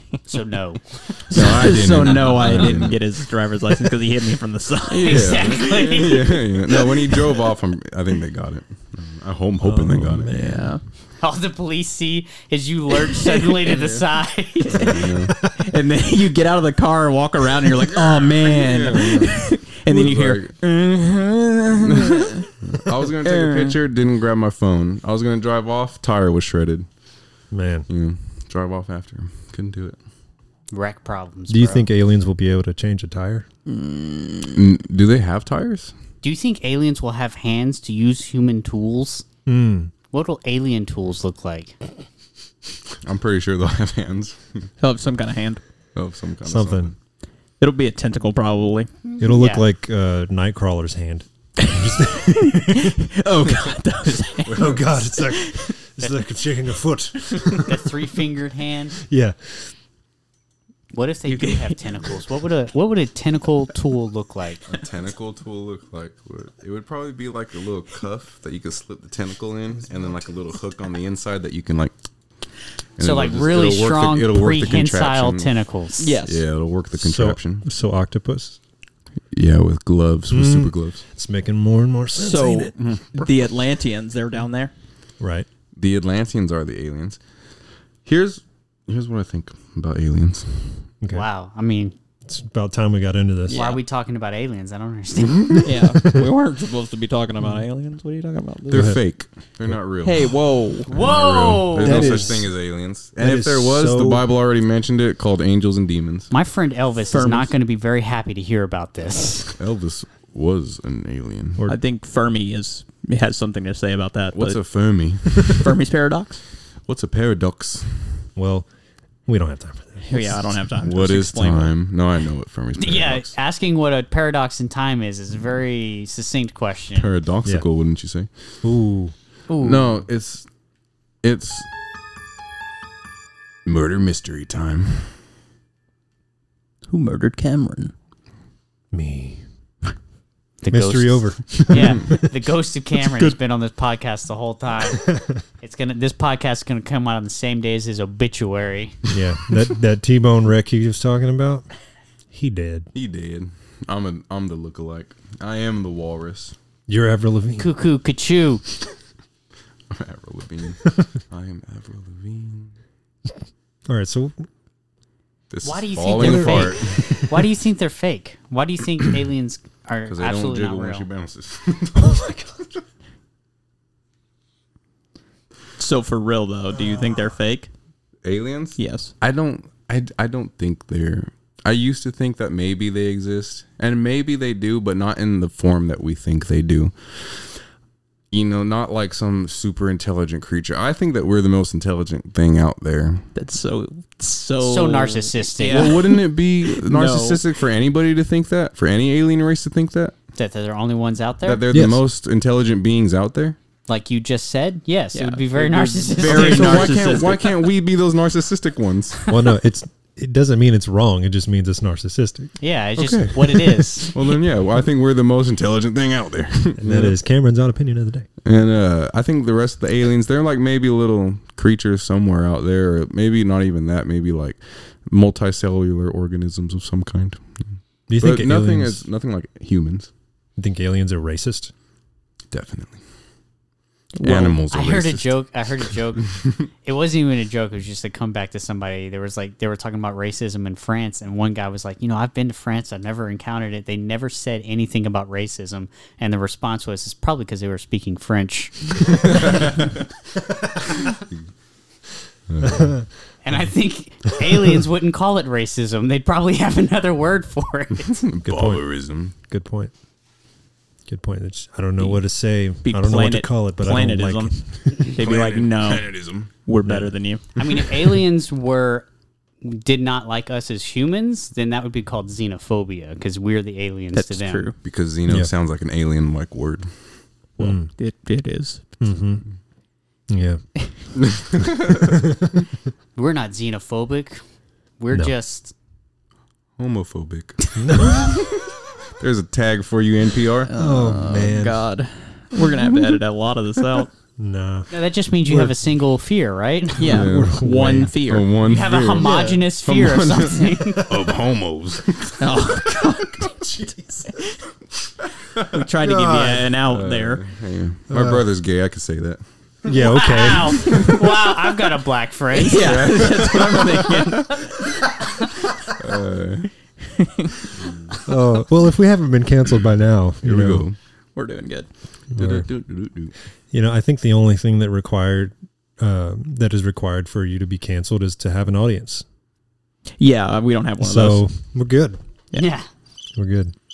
So no, So, I didn't. So no, I didn't get his driver's license because he hit me from the side. exactly. Yeah, yeah. No, when he drove off, I'm, I think they got it. I hope, I'm hoping Oh, they got it. Yeah, All the police see is you lurch suddenly to the side. and then you get out of the car and walk around, and you're like, "Oh man!" And then you hear, I was gonna take a picture, didn't grab my phone. I was gonna drive off, tire was shredded. Man. Yeah, drive off after him. Couldn't do it. Wreck problems. Do you bro. think aliens will be able to change a tire? N- Do they have tires? Do you think aliens will have hands to use human tools? Hmm. What will alien tools look like? I'm pretty sure they'll have hands "Oh, some kind of hand." of some kind. Something. It'll be a tentacle, probably. It'll look Yeah. like uh, Nightcrawler's hand. Oh god, that was Oh God! It's like it's like shaking a foot. The three fingered hand? Yeah, What if they do have tentacles? What would a what would a tentacle tool look like? of something. Tentacle tool look like Would- it would probably be like a little cuff that you could slip the tentacle in, and then like a little hook on the inside that you can like And So it'll like just- really it'll work the- strong it'll work the prehensile contraction. tentacles. Yes. Yeah, it'll work the So, contraption. so octopus. yeah, with gloves, with Hmm. super gloves. It's making more and more sense. So mm. ain't it? the Atlanteans, they're down there. right. The Atlanteans are the aliens. Here's here's what I think about aliens. Okay. Wow. I mean, It's about time we got into this. why Yeah. are we talking about aliens? I don't understand. Yeah, we weren't supposed to be talking about aliens. What are you talking about? They're fake. They're not real. hey, whoa! Not real. There's That no is- such thing as aliens. And that if is there was, the so- Bible already mentioned it, called angels and demons. My friend Elvis is Firms. not going to be very happy to hear about this. Elvis was an alien. I think Fermi is has something to say about that. What's but a Fermi? Fermi's paradox? What's a paradox? Well, we don't have time for that. yeah, I don't have time. to What just is explain it. time? No, I know what Fermi's Yeah, paradox. asking what a paradox in time is is a very succinct question. Paradoxical, Yeah. wouldn't you say? Ooh. No, it's it's murder mystery time. Who murdered Cameron? Me. The Mystery ghost- over. Yeah, the ghost of Cameron has been on this podcast the whole time. It's gonna. This podcast is gonna come out on the same day as his obituary. yeah. That that T Bone wreck he was talking about, he did. He did. I'm a I'm the lookalike. I am the walrus. You're Avril Lavigne. Cuckoo, kachoo. I'm Avril Lavigne. I am Avril Lavigne. All right. So This Why is do you think falling they're apart Why do you think they're fake? Why do you think aliens are because they don't absolutely jiggle not when she real? bounces. So for real though, do you think they're fake? Aliens? Yes. I don't. I, I don't think they're. I used to think that maybe they exist, and maybe they do, but not in the form that we think they do. You know, not like some super intelligent creature. I think that we're the most intelligent thing out there. That's so so So narcissistic Yeah. Well, wouldn't it be narcissistic for anybody to think that? For any alien race to think that? that they're the only ones out there. That they're the Yes. most intelligent beings out there? like you just said, yes, it Yeah, would be very they're narcissistic. very So why can't, narcissistic. why can't we be those narcissistic ones? well, no, it's it doesn't mean it's wrong. It just means it's narcissistic. yeah, it's just Okay. what it is. Well, then, yeah, well, I think we're the most intelligent thing out there. And that is Cameron's odd opinion of the day. And uh, I think the rest of the aliens, they're like maybe little creatures somewhere out there, or maybe not even that, maybe like multicellular organisms of some kind. Do you But think nothing aliens, is nothing like humans. you think aliens are racist? Definitely, Well, animals. Are I heard a racist. joke. I heard a joke. it wasn't even a joke. It was just a comeback to somebody. There was like they were talking about racism in France, and one guy was like, "You know, I've been to France. I've never encountered it. They never said anything about racism." And the response was, "It's probably because they were speaking French." and I think aliens wouldn't call it racism. They'd probably have another word for it. Good point. barbarism. Good point. Good point. It's, I don't know what to say. I be don't know what to planet- call it, but I don't like it. planetism. They'd be like, no, Planetism. we're better than you. I mean, if aliens were did not like us as humans, then that would be called xenophobia because we're the aliens That's to them. true. Because Xeno Yeah. sounds like an alien-like word. Well, Hmm. it, it is. Yeah. We're not xenophobic. We're No. just Homophobic. There's a tag for you, NPR. Oh man. God, we're gonna have to edit a lot of this out. Nah. no, that just means you have a single fear, right? Yeah, Yeah. we're one Way- fear. Or one You have a fear homogenous fear of something. of homos. Oh, God. we tried to give you an out there. Yeah. My brother's gay. I could say that. Yeah. Okay. wow. wow, I've got a black friend. Yeah, that's what I'm thinking. Oh well, if we haven't been canceled by now, Here you know, we go. We're doing good. Du-du-du-du-du-du. You know, I think the only thing that required uh, that is required for you to be canceled is to have an audience. Yeah, we don't have one of So those. we're good. yeah. We're good.